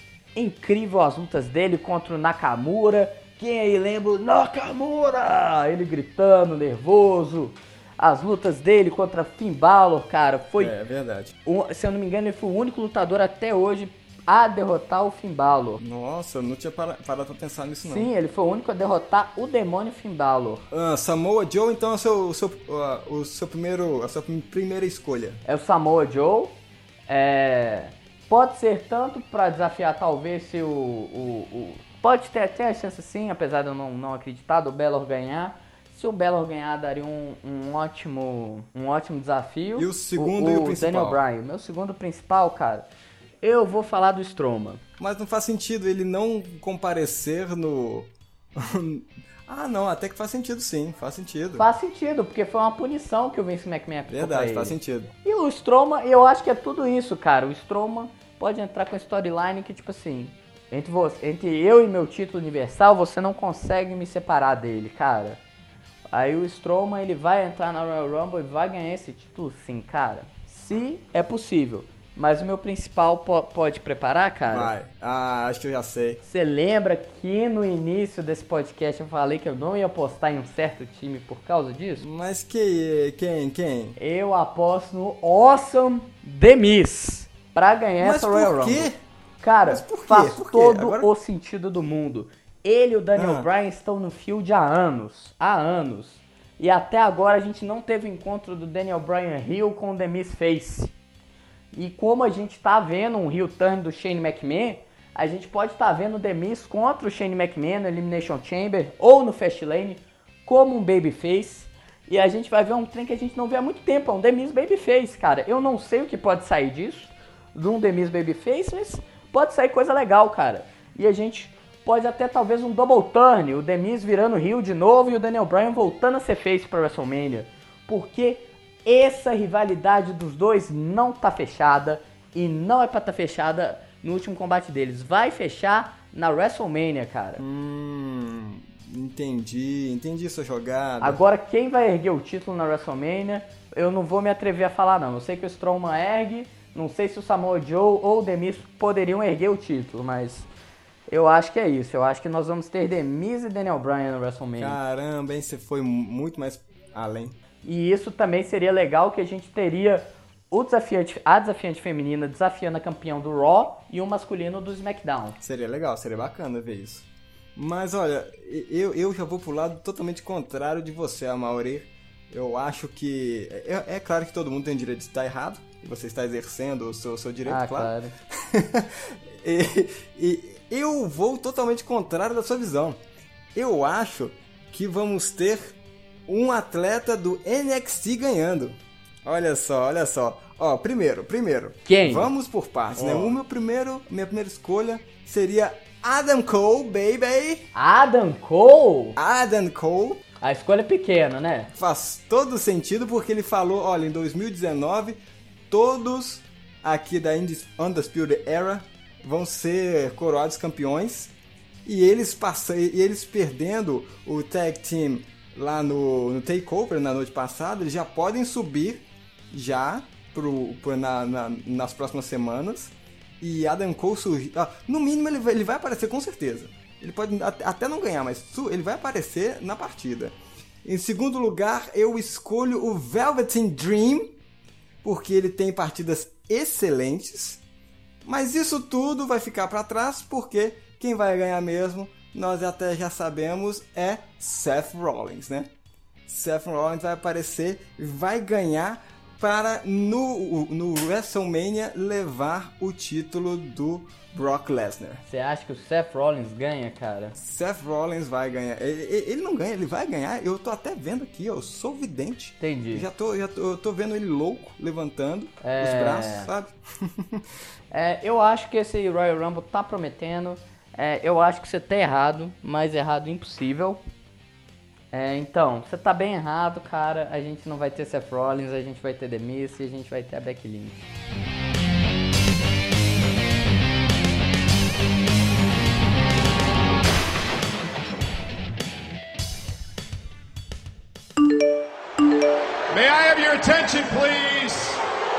Incrível as lutas dele contra o Nakamura. Quem aí lembra? Nakamura! Ele gritando, nervoso. As lutas dele contra Finn Balor, cara, foi É verdade. um- se eu não me engano, ele foi o único lutador até hoje a derrotar o Finn Balor. Nossa, não tinha para- parado pra pensar nisso não. Sim, ele foi o único a derrotar o demônio Finn Balor. Ah, Samoa Joe, então é o seu, o seu, ah, o seu primeiro, a sua primeira escolha. é o Samoa Joe. É, pode ser tanto para desafiar talvez se o, o- o- pode ter até a chance sim, apesar de eu não, não acreditar do Belor ganhar. Se o Belor ganhar daria um, um ótimo um ótimo desafio. E o segundo e o principal? Daniel Bryan. Meu segundo principal, cara. Eu vou falar do Strowman. Mas não faz sentido ele não comparecer no. ah, não, até que faz sentido sim, faz sentido. Faz sentido, porque foi uma punição que o Vince McMahon aplicou Verdade, faz sentido. E o Strowman, eu acho que é tudo isso, cara. O Strowman pode entrar com a storyline que, tipo assim, entre, você, entre eu e meu título universal, você não consegue me separar dele, cara. Aí o Strowman, ele vai entrar na Royal Rumble e vai ganhar esse título sim, cara. Se é possível. Mas o meu principal po- pode preparar, cara? Vai. Ah, acho que eu já sei. Você lembra que no início desse podcast eu falei que eu não ia apostar em um certo time por causa disso? Mas que. Quem? Quem? Eu aposto no Awesome The Miz pra ganhar Mas essa Royal? Rumble. Cara, Mas por quê? faz Por quê? todo Agora- o sentido do mundo. Ele e o Daniel Ah. Bryan estão no field há anos. Há anos. E até agora a gente não teve o encontro do Daniel Bryan Hill com o The Miz Face. E como a gente tá vendo um heel turn do Shane McMahon, a gente pode estar vendo o The Miz contra o Shane McMahon no Elimination Chamber ou no Fastlane como um babyface. E a gente vai ver um trem que a gente não vê há muito tempo, é um The Miz babyface, cara. Eu não sei o que pode sair disso, de um The Miz babyface, mas pode sair coisa legal, cara. E a gente pode até talvez um double turn, o The Miz virando heel de novo e o Daniel Bryan voltando a ser face para WrestleMania. Porque essa rivalidade dos dois não tá fechada e não é pra tá fechada no último combate deles. Vai fechar na WrestleMania, cara. Hum. Entendi, entendi sua jogada. Agora, quem vai erguer o título na WrestleMania, eu não vou me atrever a falar, não. Eu sei que o Strowman ergue, não sei se o Samoa Joe ou o The Miz poderiam erguer o título, mas eu acho que é isso. Eu acho que nós vamos ter The Miz e Daniel Bryan na WrestleMania. Caramba, hein? Você foi muito mais além. E isso também seria legal que a gente teria o desafiante, a desafiante feminina desafiando a campeão do Raw e o masculino do SmackDown. Seria legal, seria bacana ver isso. Mas olha, eu, eu já vou pro lado totalmente contrário de você, Amaury. Eu acho que. É, é claro que todo mundo tem direito de estar errado. E você está exercendo o seu, seu direito, ah, claro. claro. e, e eu vou totalmente contrário da sua visão. Eu acho que vamos ter um atleta do NXT ganhando. Olha só, olha só. Ó, primeiro, primeiro. Quem? Vamos por partes, né? Ó. O meu primeiro, minha primeira escolha seria Adam Cole, baby. Adam Cole? Adam Cole A escolha é pequena, né? faz todo sentido porque ele falou, olha, em 2019 todos aqui da Undisputed Era vão ser coroados campeões e eles passam, e eles perdendo o tag team lá no, no Takeover na noite passada, eles já podem subir já pro, pro- na- na- nas próximas semanas e Adam Cole surgir. ah, no mínimo ele vai, ele vai aparecer com certeza. Ele pode at- até não ganhar, mas ele vai aparecer na partida. Em segundo lugar, eu escolho o Velveteen Dream, porque ele tem partidas excelentes. Mas isso tudo vai ficar para trás, porque quem vai ganhar mesmo, nós até já sabemos, é Seth Rollins, né? Seth Rollins vai aparecer, vai ganhar para no, no WrestleMania levar o título do Brock Lesnar. Você acha que o Seth Rollins ganha, cara? Seth Rollins vai ganhar. Ele, ele, não ganha, ele vai ganhar. Eu tô até vendo aqui, eu sou vidente. Entendi. Já tô, já tô, eu tô vendo ele louco, levantando é... os braços, sabe? é, eu acho que esse Royal Rumble tá prometendo. É, eu acho que você tá errado, mas errado impossível. É, então, você tá bem errado, cara. A gente não vai ter Seth Rollins, a gente vai ter The Miz e a gente vai ter a Becky Lynch. May I have your attention, please?